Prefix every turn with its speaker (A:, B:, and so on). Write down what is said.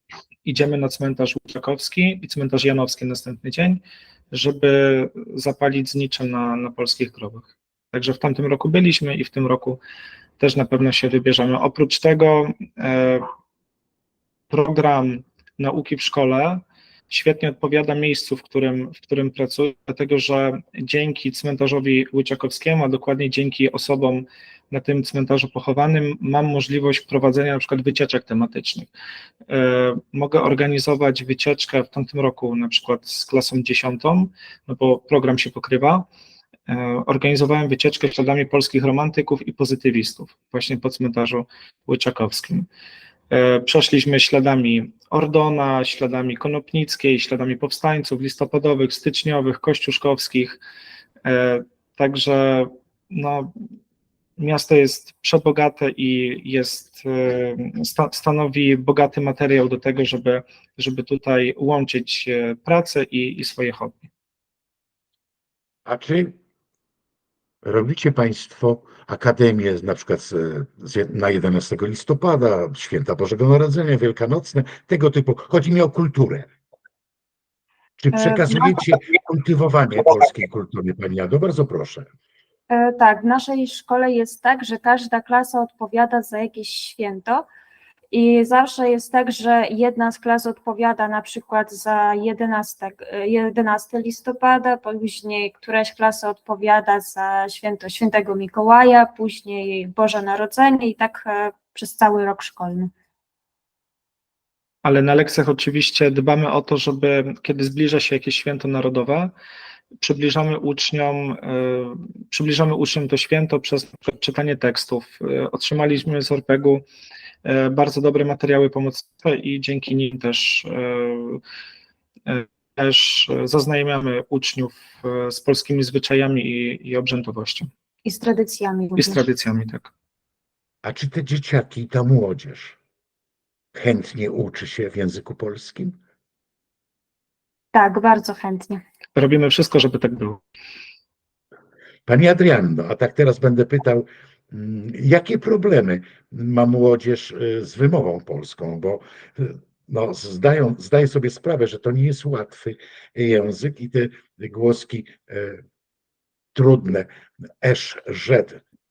A: idziemy na cmentarz Łyczakowski i cmentarz Janowski następny dzień, żeby zapalić znicze na, na polskich grobach. Także w tamtym roku byliśmy i w tym roku też na pewno się wybierzemy. Oprócz tego e, program nauki w szkole świetnie odpowiada miejscu, w którym, w którym pracuję, dlatego że dzięki cmentarzowi Łyczakowskiemu, a dokładnie dzięki osobom na tym cmentarzu pochowanym, mam możliwość prowadzenia na przykład wycieczek tematycznych. E, Mogę organizować wycieczkę w tamtym roku na przykład z klasą dziesiątą, no bo program się pokrywa. E, Organizowałem wycieczkę śladami polskich romantyków i pozytywistów właśnie po cmentarzu Łyczakowskim. E, Przeszliśmy śladami Ordona, śladami Konopnickiej, śladami powstańców listopadowych, styczniowych, kościuszkowskich. E, Także no, miasto jest przebogate i jest, sta, stanowi bogaty materiał do tego, żeby, żeby tutaj łączyć pracę i, i swoje hobby.
B: A czy robicie Państwo akademię na przykład z, z, na 11 listopada, święta Bożego Narodzenia, Wielkanocne, tego typu? Chodzi mi o kulturę. Czy
C: E,
B: przekazujecie kultywowanie polskiej kultury, Pani Jado? Bardzo proszę.
C: E, Tak, w naszej szkole jest tak, że każda klasa odpowiada za jakieś święto i zawsze jest tak, że jedna z klas odpowiada na przykład za 11, e, 11 listopada, później któraś klasa odpowiada za święto świętego Mikołaja, później Boże Narodzenie i tak e, przez cały rok szkolny.
A: Ale na lekcjach oczywiście dbamy o to, żeby kiedy zbliża się jakieś święto narodowe, przybliżamy uczniom, e, przybliżamy uczniom to święto przez czytanie tekstów. E, Otrzymaliśmy z Orpegu bardzo dobre materiały pomocowe i dzięki nim też, e, e, też zaznajamiamy uczniów e, z polskimi zwyczajami i, i obrzędowością
C: I z tradycjami
A: i z
C: również.
A: tradycjami, tak.
B: A czy te dzieciaki, ta młodzież chętnie uczy się w języku polskim?
C: Tak, bardzo chętnie.
A: Robimy wszystko, żeby tak było.
B: Pani Adrianno, a tak teraz będę pytał, jakie problemy ma młodzież y, z wymową polską, bo y, no, zdają, zdaję sobie sprawę, że to nie jest łatwy język i te głoski y, trudne, esz, żed,